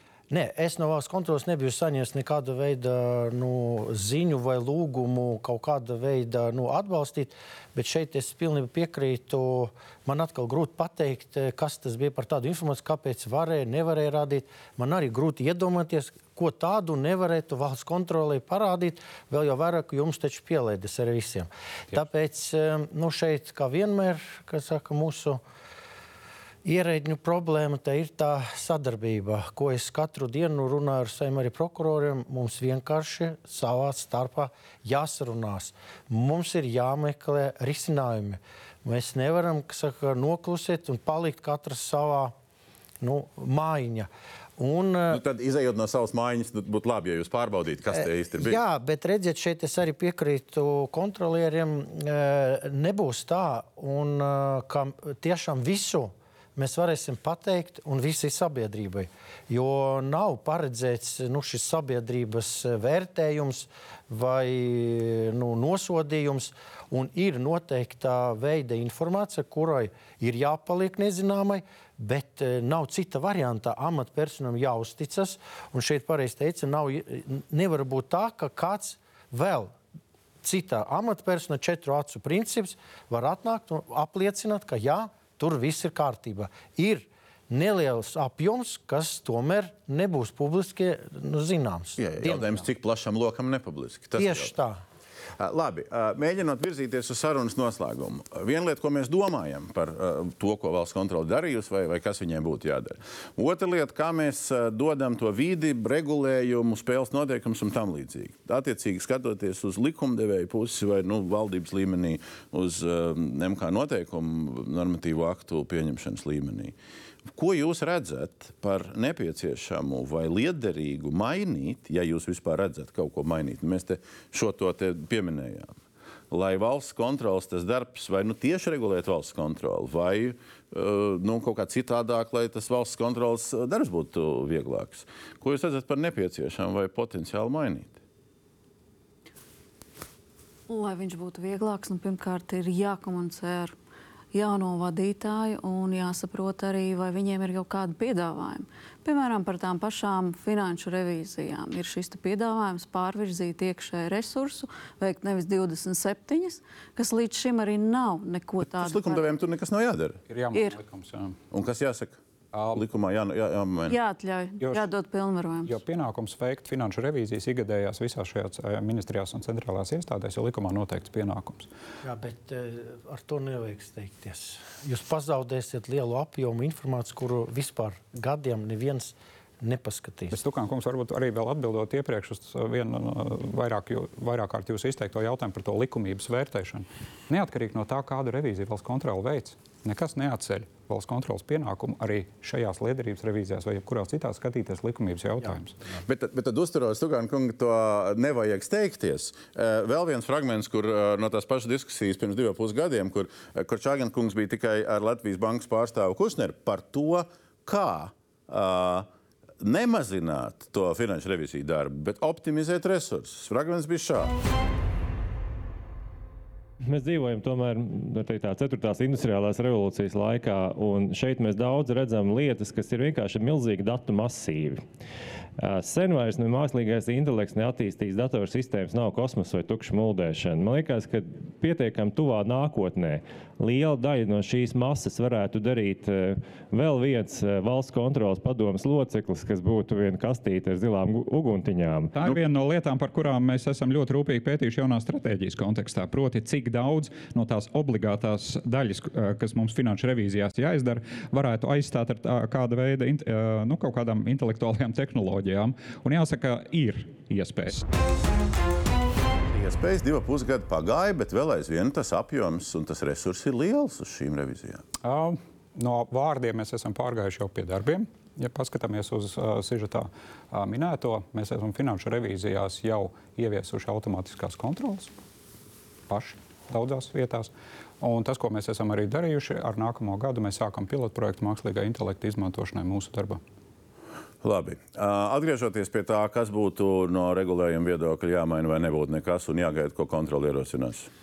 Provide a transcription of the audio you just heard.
Nē, es no valsts kontrolas nebiju saņēmis nekādu veidu nu, ziņu vai lūgumu kaut kāda veida nu, atbalstīt, bet šeit es pilnībā piekrītu. Man atkal grūti pateikt, kas tas bija par tādu informāciju, kāpēc varēja, nevarēja rādīt. Man arī grūti iedomāties, ko tādu nevarētu valsts kontrolē parādīt. Vēl jau vairāk jums taču pielaidas ar visiem. Jā. Tāpēc nu, šeit, kā vienmēr, kas saka, mūsu ierēģņu problēma ir tā sadarbība, ko es katru dienu runāju ar saviem arī prokuroriem. Mums vienkārši savā starpā jāsarunās. Mums ir jāmeklē risinājumi. Mēs nevaram saka, noklusēt un palikt katrs savā nu, mājiņā. Un, nu, tad, izējot no savas mājas, nu, būtu labi, ja jūs pārbaudītu, kas te īsti ir. Bijis. Jā, bet redziet, šeit es arī piekrītu kontrolieriem. Nebūs tā, un, ka tiešām visu mēs varēsim pateikt, un visai sabiedrībai. Jo nav paredzēts nu, šis sabiedrības vērtējums vai nu, nosodījums. un ir noteikta veida informācija, kurai ir jāpaliek nezināmai, bet uh, nav cita varianta. Amatpersonam jāuzticas, un šeit pareizi teica, nav, nevar būt tā, ka kāds vēl cita amatpersona, četru acu princips, var atnākt un apliecināt, ka jā, tur viss ir kārtībā. Ir neliels apjoms, kas tomēr nebūs publiski nu, zināms. Jā, jā, jautājums, cik plašam lokam nepubliski. Tas Tieši tā. Labi, mēģinot virzīties uz sarunas noslēgumu. Viena lieta, ko mēs domājam par to, ko valsts kontrole darījusi, vai, vai kas viņiem būtu jādara. Otra lieta, kā mēs dodam to vidi, regulējumu, spēles noteikumus un tam līdzīgi. Attiecīgi skatoties uz likumdevēju pusi vai nu, valdības līmenī, uz MK noteikumu normatīvu aktu pieņemšanas līmenī. Ko jūs redzat par nepieciešamu vai liederīgu mainīt, ja jūs vispār redzat kaut ko mainīt? Mēs šo to pieminējām. Lai valsts kontrols tas darbs, vai nu tieši regulēt valsts kontroli, vai uh, nu, kaut kā citādāk, lai tas valsts kontrols darbs būtu vieglāks. Ko jūs redzat par nepieciešamu vai potenciāli mainīt? Lai viņš būtu vieglāks, nu, pirmkārt ir jākomunicē ar jauno vadītāju un jāsaprot arī, vai viņiem ir kaut kādi piedāvājumi. Piemēram, par tām pašām finanšu revīzijām. Ir šis piedāvājums pārvirzīt iekšēju resursu, veikt nevis 27, kas līdz šim arī nav neko tādu. Tas likumdevējiem tur nekas nav jādara. Ir jāmaina likums. Jā. Un kas jāsaka? Likumā jā, jā, jāmaina. Jāatļauj, jo, jādod pilnvarojums. Jo pienākums veikt finanšu revīzijas ikgadējās visās šajās eh, ministrijās un centrālās iestādēs, jo likumā noteikts pienākums. Jā, bet uh, ar to nevajag steigties. Jūs pazaudēsiet lielu apjomu informāciju, kuru vispār gadiem neviens nepaskatīs. Es Tukāns kungs varbūt arī vēl atbildot iepriekš uz vienu vairāk, vairāk kārt jūsu izteikto jautājumu par to likumības vērtēšanu. Neatkarīgi no tā, kādu revīziju valsts kontrole veids, nekas neatceļ valsts kontrolas pienākumu arī šajās liederības revīzijās vai kurās citās skatīties likumības jautājumus. Bet, bet tad uzturos, Tukāna kunga, to nevajag steigties. Vēl viens fragments, kur no tās pašas diskusijas pirms diviem pusgadiem, kur, kur Čāgan kungs bija tikai ar Latvijas bankas pārstāvu Kusneru par to, kā uh, nemazināt to finanšu reviziju darbu, bet optimizēt resursus. Fragments bija šāds. Mēs dzīvojam tomēr teikt, tā, 4. industriālās revolūcijas laikā, un šeit mēs daudz redzam lietas, kas ir vienkārši milzīgi datu masīvi. Sen vairs ne mākslīgais intelekts, ne attīstīts datorsistēmas nav kosmosa vai tukša muldēšana. Man liekas, ka pietiekami tuvā nākotnē liela daļa no šīs masas varētu darīt vēl viens valsts kontrolas padomas loceklis, kas būtu viena kastīte ar zilām uguntiņām. Tā ir nu, viena no lietām, par kurām mēs esam ļoti rūpīgi pētījuši jaunās stratēģijas kontekstā. Proti, cik daudz no tās obligātās daļas, kas mums finanšu revīzijās jāizdara, varētu aizstāt ar tā, kāda veida nu, kaut kādām intelektuālajām tehnoloģijām tehnoloģijām. Un jāsaka, ir iespējas. Iespējas divu pusgadu pagāja, bet vēl aizvien tas apjoms un tas resurs ir liels uz šīm revizijām. Uh, no vārdiem mēs esam pārgājuši jau pie darbiem. Ja paskatāmies uz uh, sižetā uh, minēto, mēs esam finanšu revīzijās jau ieviesuši automātiskās kontrolas paši daudzās vietās. Un tas, ko mēs esam arī darījuši, ar nākamo gadu mēs sākam pilotprojektu mākslīgā intelekta izmantošanai mūsu darbā. Labi. Atgriežoties pie tā, kas būtu no regulējuma viedokļa jāmaina vai nebūtu nekas un jāgaida, ko kontroli ierosinās.